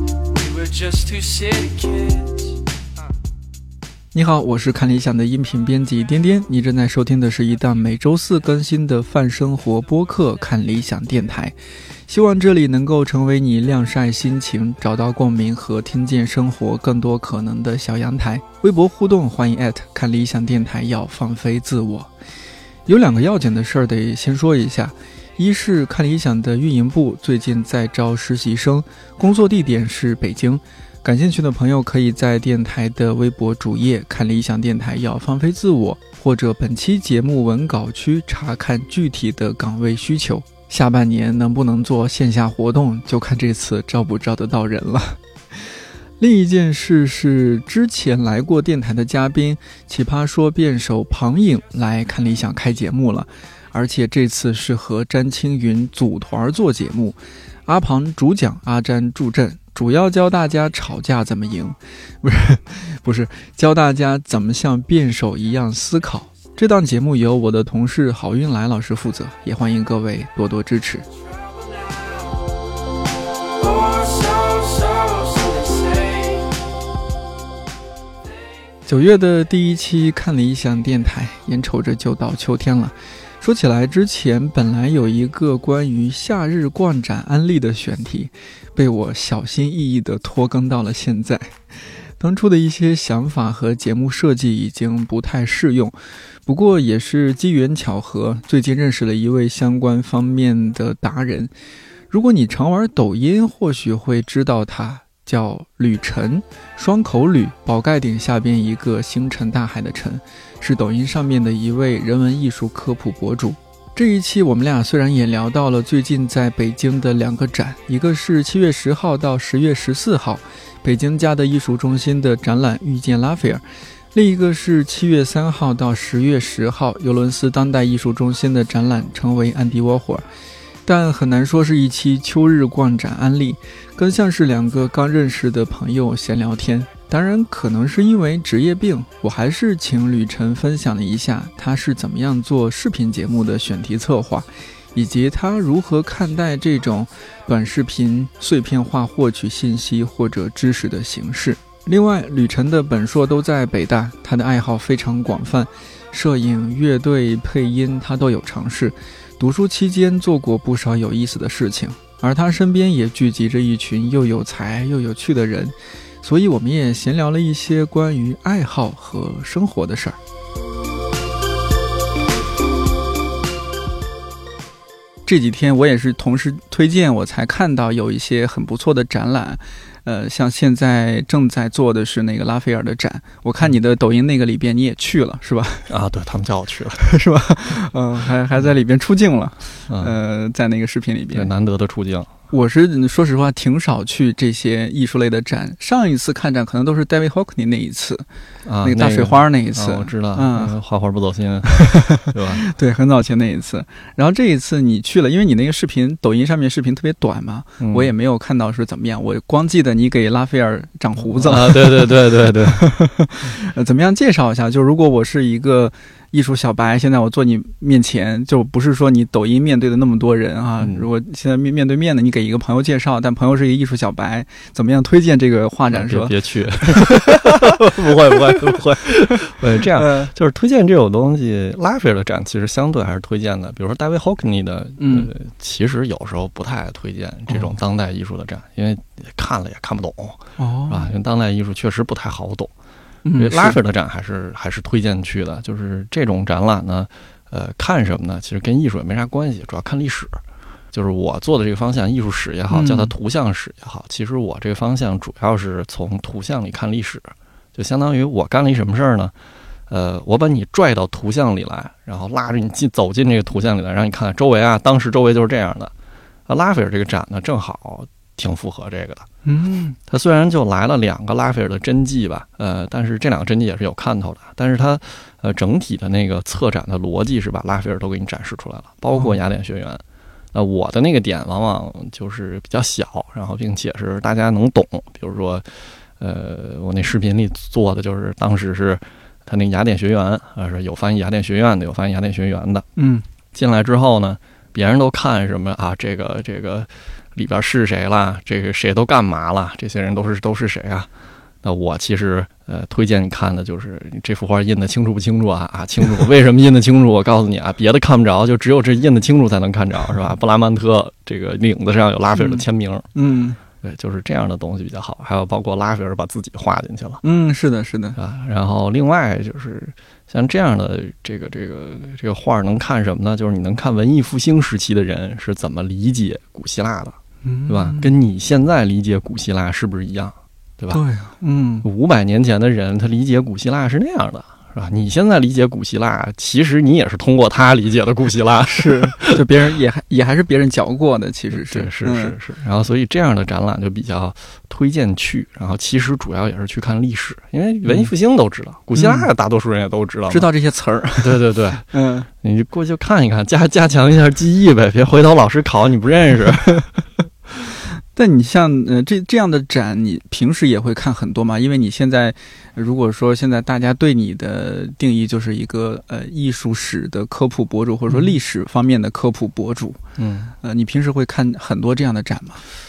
你好，我是看理想的音频编辑颠颠，你正在收听的是一档每周四更新的泛生活播客《看理想电台》，希望这里能够成为你晾晒心情、找到共鸣和听见生活更多可能的小阳台。微博互动，欢迎艾特看理想电台，要放飞自我。有两个要紧的事儿得先说一下，一是看理想的运营部最近在招实习生，工作地点是北京。感兴趣的朋友可以在电台的微博主页看理想电台要放飞自我，或者本期节目文稿区查看具体的岗位需求。下半年能不能做线下活动，就看这次招不招得到人了。另一件事是，之前来过电台的嘉宾奇葩说辩手庞颖来看理想开节目了，而且这次是和詹青云组团做节目，阿庞主讲，阿詹助阵。主要教大家吵架怎么赢，不是，不是教大家怎么像辩手一样思考。这档节目由我的同事郝运来老师负责，也欢迎各位多多支持。Or so, so, so they say. 九月的第一期看理想电台，眼瞅着就到秋天了。说起来，之前本来有一个关于夏日逛展安利的选题，被我小心翼翼地拖更到了现在。当初的一些想法和节目设计已经不太适用，不过也是机缘巧合，最近认识了一位相关方面的达人。如果你常玩抖音，或许会知道他。叫吕晨，双口吕，宝盖顶下边一个星辰大海的辰，是抖音上面的一位人文艺术科普博主。这一期我们俩虽然也聊到了最近在北京的两个展，一个是七月十号到十月十四号北京嘉德艺术中心的展览《遇见拉斐尔》，另一个是七月三号到十月十号尤伦斯当代艺术中心的展览《成为安迪沃霍尔》。但很难说是一期秋日逛展安利，更像是两个刚认识的朋友闲聊天。当然，可能是因为职业病，我还是请吕晨分享了一下他是怎么样做视频节目的选题策划，以及他如何看待这种短视频碎片化获取信息或者知识的形式。另外，吕晨的本硕都在北大，他的爱好非常广泛，摄影、乐队、配音他都有尝试。读书期间做过不少有意思的事情，而他身边也聚集着一群又有才又有趣的人，所以我们也闲聊了一些关于爱好和生活的事儿。这几天我也是同事推荐，我才看到有一些很不错的展览。呃，像现在正在做的是那个拉斐尔的展，我看你的抖音那个里边你也去了是吧？啊，对他们叫我去了，是吧？嗯、还还在里边出镜了。嗯，呃，在那个视频里对，边，难得的出镜，我是说实话挺少去这些艺术类的展。上一次看展可能都是 David Hockney 那一次，啊，那个大水花那一次，啊我知道，嗯那个画画不走心，对吧？对，很早前那一次。然后这一次你去了，因为你那个视频，抖音上面视频特别短嘛，嗯我也没有看到是怎么样，我光记得你给拉斐尔长胡子了。啊，对对对对对，呃，怎么样介绍一下？就如果我是一个艺术小白，现在我坐你面前，就不是说你抖音面对的那么多人啊。嗯如果现在面面对面的，你给一个朋友介绍，但朋友是一个艺术小白，怎么样推荐这个画展是吧？别别去，不会不会不会，对，这样呃，就是推荐这种东西，拉斐尔的展其实相对还是推荐的，比如说大卫 Hockney 的，嗯呃，其实有时候不太推荐这种当代艺术的展，因为看了也看不懂，哦是吧？因为当代艺术确实不太好懂。嗯拉是斐尔的展还是还是推荐去的，就是这种展览呢，呃，看什么呢？其实跟艺术也没啥关系，主要看历史。就是我做的这个方向，艺术史也好，嗯叫它图像史也好，其实我这个方向主要是从图像里看历史，就相当于我干了一什么事儿呢？呃，我把你拽到图像里来，然后拉着你进走进这个图像里来，让你看看周围啊，当时周围就是这样的。啊，拉斐尔这个展呢，正好挺符合这个的。嗯他虽然就来了两个拉斐尔的真迹吧，呃，但是这两个真迹也是有看头的。但是它，呃，整体的那个策展的逻辑是把拉斐尔都给你展示出来了，包括哦雅典学园。那我的那个点往往就是比较小，然后并且是大家能懂。比如说，呃，我那视频里做的就是当时是他那个雅典学园，呃，是有翻译雅典学院的，有翻译雅典学园的。嗯进来之后呢，别人都看什么啊？这个这个里边是谁了？这个谁都干嘛了？这些人都是都是谁啊？那我其实呃推荐你看的就是这幅画印的清楚不清楚啊啊清楚，为什么印的清楚？我告诉你啊，别的看不着，就只有这印的清楚才能看着，是吧？布拉曼特这个领子上有拉斐尔的签名，嗯对，就是这样的东西比较好。还有包括拉斐尔把自己画进去了。嗯，是的，是的，啊，然后另外就是像这样的这个这个这个画能看什么呢？就是你能看文艺复兴时期的人是怎么理解古希腊的，嗯对吧？跟你现在理解古希腊是不是一样，对吧？对啊，嗯。五百年前的人他理解古希腊是那样的，是吧？你现在理解古希腊，其实你也是通过他理解的古希腊，是，就别人也还也还是别人教过的，其实是。是是嗯。是是，然后所以这样的展览就比较推荐去，然后其实主要也是去看历史，因为文艺复兴都知道，古希腊大多数人也都知道，知道这些词儿，对 对对，嗯。你就过去看一看，加加强一下记忆呗，别回头老师考你不认识。但你像呃这这样的展，你平时也会看很多吗？因为你现在如果说现在大家对你的定义就是一个呃艺术史的科普博主，或者说历史方面的科普博主，嗯，呃，你平时会看很多这样的展吗？